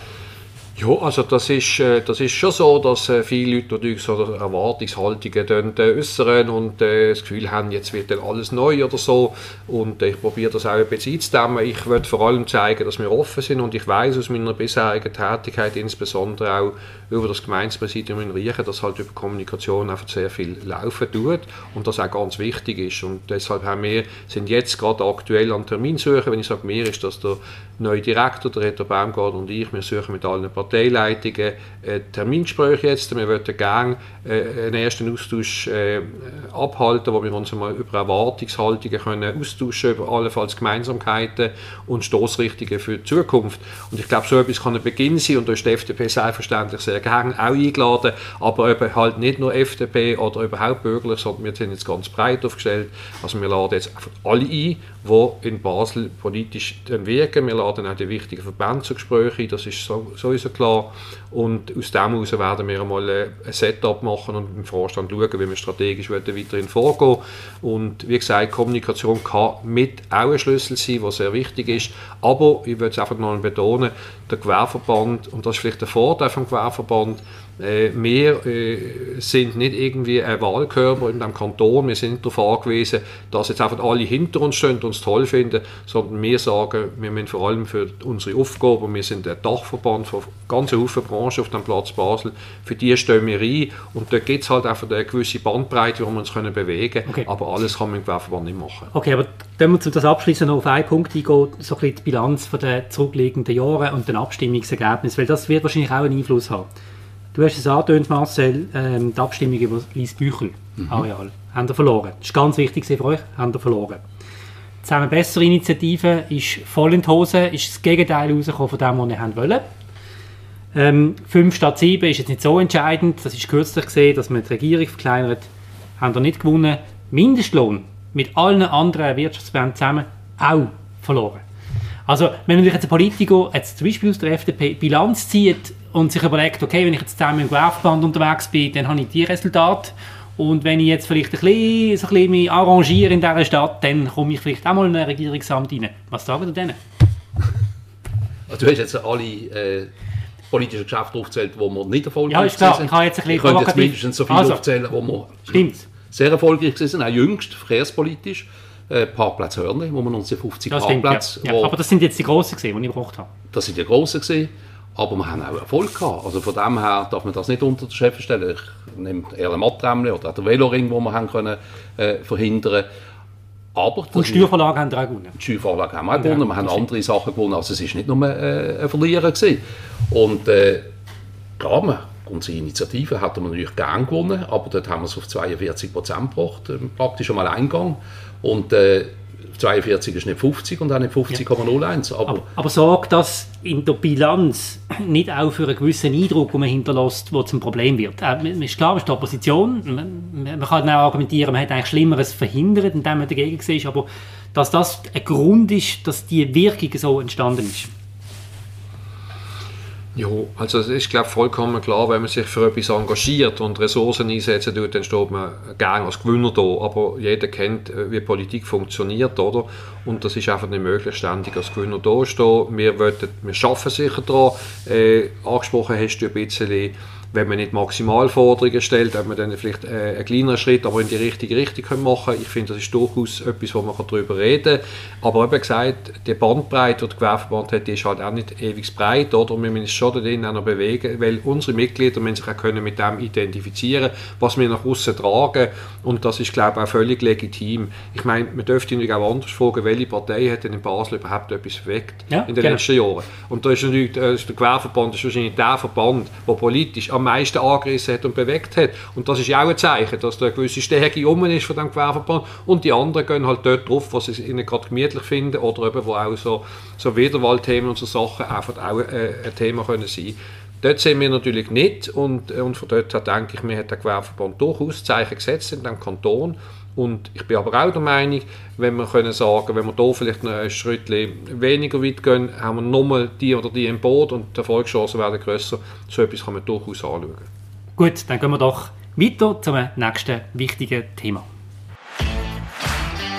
Ja, also das ist, äh, das ist schon so, dass äh, viele Leute natürlich so Erwartungshaltungen äh, äußern und das Gefühl haben, jetzt wird dann alles neu oder so. Und ich probiere das auch ein bisschen einzudämmen. Ich würde vor allem zeigen, dass wir offen sind und ich weiß aus meiner bisherigen Tätigkeit, insbesondere auch über das Gemeindepräsidium in Riechen, dass halt über Kommunikation einfach sehr viel laufen tut und das auch ganz wichtig ist. Und deshalb haben wir, sind jetzt gerade aktuell an Terminsuche. Wenn ich sage mir, ist das der neue Direktor, der Reto Baumgart und ich, wir suchen mit allen Parteileitungen äh, Terminsprüche jetzt. Wir würden gerne äh, einen ersten Austausch äh, abhalten, wo wir uns mal über Erwartungshaltungen können austauschen über allenfalls Gemeinsamkeiten und Stoßrichtungen für die Zukunft. Und ich glaube, so etwas kann ein Beginn sein und da ist die FDP selbstverständlich sehr gerne auch eingeladen, aber eben halt nicht nur FDP oder überhaupt bürgerlich, sondern wir sind jetzt ganz breit aufgestellt. Also wir laden jetzt alle ein, die in Basel politisch wirken. Wir laden auch die wichtigen Verbände zu Gesprächen das ist sowieso klar. Und aus dem heraus werden wir einmal ein Setup machen und im Vorstand schauen, wie wir strategisch weiterhin vorgehen Und wie gesagt, Kommunikation kann mit auch ein Schlüssel sein, was sehr wichtig ist. Aber ich würde es einfach noch betonen, der Gewerbeverband, und das ist vielleicht der Vorteil vom Gewerbeverband, wir äh, sind nicht irgendwie ein Wahlkörper in diesem Kanton, wir sind nicht darauf angewiesen, dass jetzt einfach alle hinter uns stehen und uns toll finden, sondern wir sagen, wir müssen vor allem für unsere Aufgaben, wir sind der Dachverband von ganzen Haufen Branchen auf dem Platz Basel, für die stehen wir ein und da gibt es halt einfach eine gewisse Bandbreite, wo wir uns können bewegen können, okay. aber alles kann man im Gewerbeverband nicht machen. Okay, aber dann wir das abschließen noch auf einen Punkt eingehen, so ein bisschen die Bilanz den zurückliegenden Jahren und den Abstimmungsergebnissen, weil das wird wahrscheinlich auch einen Einfluss haben. Du hast es angetönt, Marcel, ähm, die Abstimmung über Liesbüchel mhm. Areal. Haben wir verloren. Das ist ganz wichtig für euch, haben wir verloren. Zusammen bessere Initiative ist voll in die Hose, ist das Gegenteil rausgekommen von dem, was ihr haben wollen. Ähm, 5 statt 7 ist jetzt nicht so entscheidend. Das ist kürzlich gesehen, dass man die Regierung verkleinert. Haben wir nicht gewonnen. Mindestlohn mit allen anderen Wirtschaftsverbänden zusammen auch verloren. Also, wenn man jetzt ein Politiker, jetzt zum Beispiel aus der FDP, Bilanz zieht und sich überlegt, okay, wenn ich jetzt zusammen im Gewerbeverband unterwegs bin, dann habe ich die Resultate. Und wenn ich jetzt vielleicht ein bisschen, so ein bisschen mich arrangiere in dieser Stadt, dann komme ich vielleicht auch mal in ein Regierungsamt rein. Was sagen Sie denen? Also, du hast jetzt alle äh, politischen Geschäfte aufgezählt, wo wir nicht erfolgreich ja, ist klar. sind. Ich kann jetzt ein bisschen ich könnte jetzt mindestens so viele also, aufzählen, wo wir Stimmt. sehr erfolgreich sind, auch jüngst, verkehrspolitisch. Äh, Parkplatz Hörnli, wo man uns die 50 das Parkplätze... ja. Ja, aber das sind jetzt die grossen die ich gebraucht habe. Das sind die grossen gewesen, aber wir haben auch Erfolg gehabt. Also von dem her darf man das nicht unter den Chef stellen. Ich nehme eher ein Mattremli oder den Veloring, den wir haben können, äh, verhindern aber Und Steuervorlage haben wir auch gewonnen. Die Steuervorlage haben wir auch gewonnen. Wir haben andere Sachen gewonnen. Also es war nicht nur äh, ein Verlierer. Gewesen. Und äh, klar, man, unsere Initiative hätten wir natürlich gern gewonnen, aber dort haben wir es auf 42 Prozent gebracht, äh, praktisch einmal Eingang. Und äh, 42 ist nicht 50 und auch nicht 50,01. Ja. Aber, aber, aber sorgt das in der Bilanz nicht auch für einen gewissen Eindruck, den man hinterlässt, der zum Problem wird? Äh, ist klar, es ist die Opposition. Man, man kann auch argumentieren, man hat eigentlich Schlimmeres verhindert, indem man dagegen war. Aber dass das ein Grund ist, dass die Wirkung so entstanden ist. Ja, also es ist glaube vollkommen klar, wenn man sich für etwas engagiert und Ressourcen einsetzen tut, dann steht man gerne als Gewinner da. Aber jeder kennt, äh, wie Politik funktioniert, oder? Und das ist einfach nicht möglich, ständig als Gewinner da stehen. Wir, wollen, wir arbeiten sicher daran. Äh, angesprochen hast du ein bisschen wenn man nicht Maximalforderungen stellt, ob man dann vielleicht äh, einen kleineren Schritt, aber in die richtige Richtung machen. Ich finde, das ist durchaus etwas, wo man darüber reden kann. Aber eben gesagt, die Bandbreite, die der Gewerbeverband hat, die ist halt auch nicht ewig breit, oder? Und wir müssen uns schon darin auch noch bewegen, weil unsere Mitglieder müssen sich auch können mit dem identifizieren, was wir nach außen tragen. Und das ist, glaube ich, auch völlig legitim. Ich meine, man dürfte natürlich auch anders fragen, welche Partei hat denn in Basel überhaupt etwas bewegt ja, in den genau. letzten Jahren. Und da ist natürlich der Gewerbeverband ist wahrscheinlich der Verband, der politisch am meisten angerissen hat und bewegt hat. Und das ist ja auch ein Zeichen, dass da eine gewisse Stärke um ist von dem Gewerbeverband. Und die anderen gehen halt dort drauf, was sie ihnen gerade gemütlich finden oder eben, wo auch so, so Wiederwahlthemen und so Sachen einfach auch äh, ein Thema können sein Dort sind wir natürlich nicht und, und von dort her denke ich, mir hat der Gewerbeverband durchaus Zeichen gesetzt in dem Kanton und ich bin aber auch der Meinung, wenn wir können sagen, wenn wir hier vielleicht noch ein Schritt weniger weit gehen, haben wir nochmal die oder die im Boot und die Erfolgschancen werden grösser. So etwas kann man durchaus anschauen. Gut, dann gehen wir doch weiter zum nächsten wichtigen Thema.